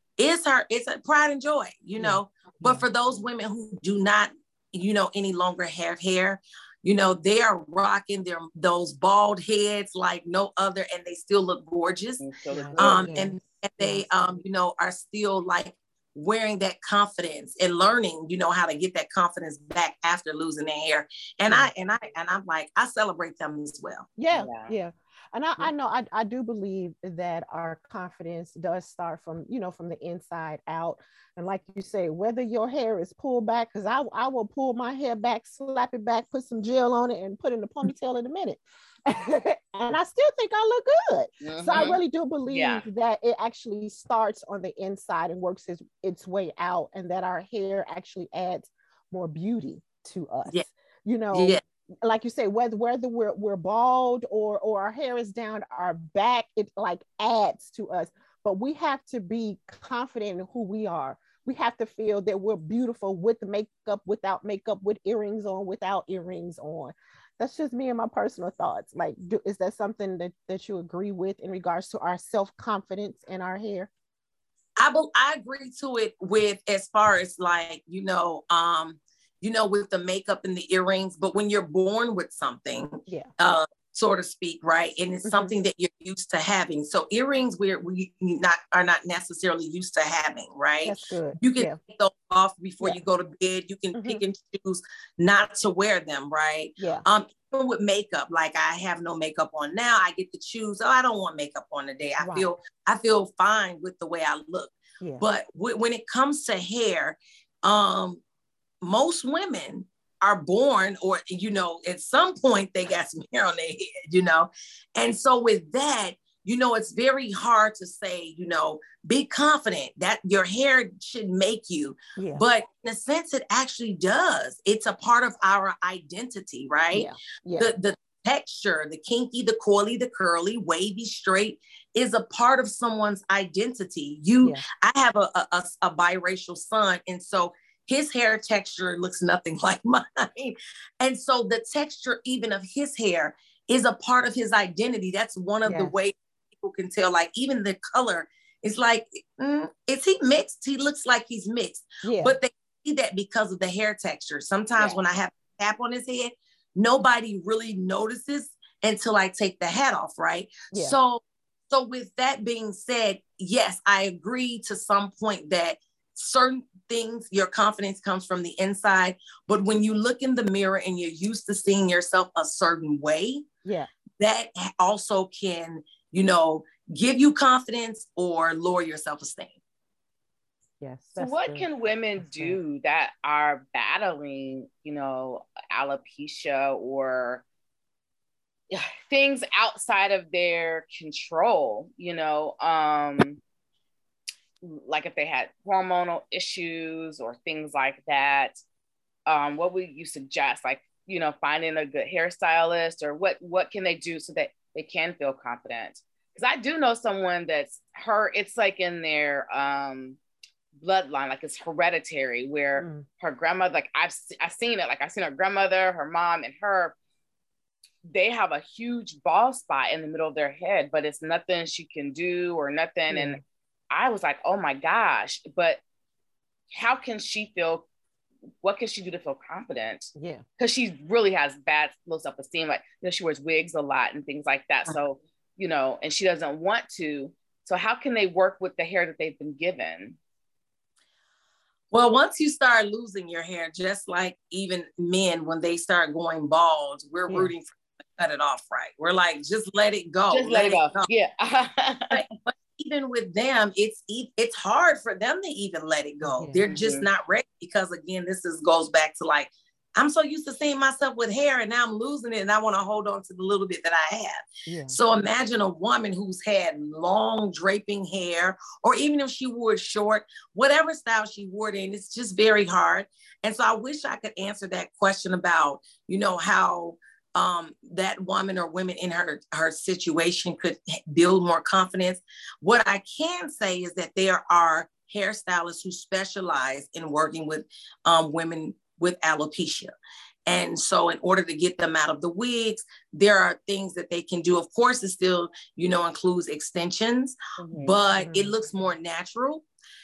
is her it's a pride and joy, you know. But for those women who do not, you know, any longer have hair, you know, they are rocking their those bald heads like no other, and they still look gorgeous. um, and, and they, um, you know, are still like wearing that confidence and learning, you know, how to get that confidence back after losing their hair. And I and I and I'm like, I celebrate them as well. Yeah, yeah. yeah. And I, I know I, I do believe that our confidence does start from, you know, from the inside out. And like you say, whether your hair is pulled back, because I, I will pull my hair back, slap it back, put some gel on it, and put in a ponytail in a minute. and I still think I look good. Mm-hmm. So I mm-hmm. really do believe yeah. that it actually starts on the inside and works its, its way out, and that our hair actually adds more beauty to us. Yeah. You know, yeah like you say, whether whether we're we're bald or or our hair is down our back, it like adds to us. But we have to be confident in who we are. We have to feel that we're beautiful with makeup, without makeup, with earrings on, without earrings on. That's just me and my personal thoughts. Like, do, is that something that, that you agree with in regards to our self confidence and our hair? I, I agree to it with as far as like you know um you know, with the makeup and the earrings. But when you're born with something, yeah, uh, so to speak, right, and it's mm-hmm. something that you're used to having. So earrings, we're we not are not necessarily used to having, right? That's good. You can yeah. take those off before yeah. you go to bed. You can mm-hmm. pick and choose not to wear them, right? Yeah. Um, even with makeup, like I have no makeup on now, I get to choose. Oh, I don't want makeup on today. I feel I feel fine with the way I look. Yeah. But w- when it comes to hair, um, most women are born or you know at some point they got some hair on their head you know and so with that you know it's very hard to say you know be confident that your hair should make you yeah. but in a sense it actually does it's a part of our identity right yeah. Yeah. the the texture the kinky the coily the curly wavy straight is a part of someone's identity you i have a, a, a biracial son and so his hair texture looks nothing like mine. And so the texture, even of his hair, is a part of his identity. That's one of yes. the ways people can tell, like, even the color is like, mm, is he mixed? He looks like he's mixed. Yeah. But they see that because of the hair texture. Sometimes yeah. when I have a cap on his head, nobody really notices until I take the hat off, right? Yeah. So so with that being said, yes, I agree to some point that certain things, your confidence comes from the inside. But when you look in the mirror and you're used to seeing yourself a certain way, yeah, that also can, you know, give you confidence or lower your self-esteem. Yes. So what can women do that are battling, you know, alopecia or things outside of their control, you know, um like if they had hormonal issues or things like that, um, what would you suggest? Like, you know, finding a good hairstylist or what what can they do so that they can feel confident? Because I do know someone that's her, it's like in their um bloodline, like it's hereditary, where mm. her grandmother, like I've I've seen it, like I've seen her grandmother, her mom, and her. They have a huge bald spot in the middle of their head, but it's nothing she can do or nothing. Mm. And I was like, oh my gosh, but how can she feel? What can she do to feel confident? Yeah. Because she really has bad low self esteem. Like, you know, she wears wigs a lot and things like that. So, you know, and she doesn't want to. So how can they work with the hair that they've been given? Well, once you start losing your hair, just like even men, when they start going bald, we're yeah. rooting for cut it off right. We're like, just let it go. Just let, let it go. go. Yeah. but even with them, it's it's hard for them to even let it go. Yeah. They're just mm-hmm. not ready because again, this is goes back to like I'm so used to seeing myself with hair and now I'm losing it and I want to hold on to the little bit that I have. Yeah. So imagine a woman who's had long draping hair, or even if she wore it short, whatever style she wore it in, it's just very hard. And so I wish I could answer that question about, you know, how um, that woman or women in her her situation could build more confidence. What I can say is that there are hairstylists who specialize in working with um, women with alopecia. And so, in order to get them out of the wigs, there are things that they can do. Of course, it still, you know, includes extensions, mm-hmm. but mm-hmm. it looks more natural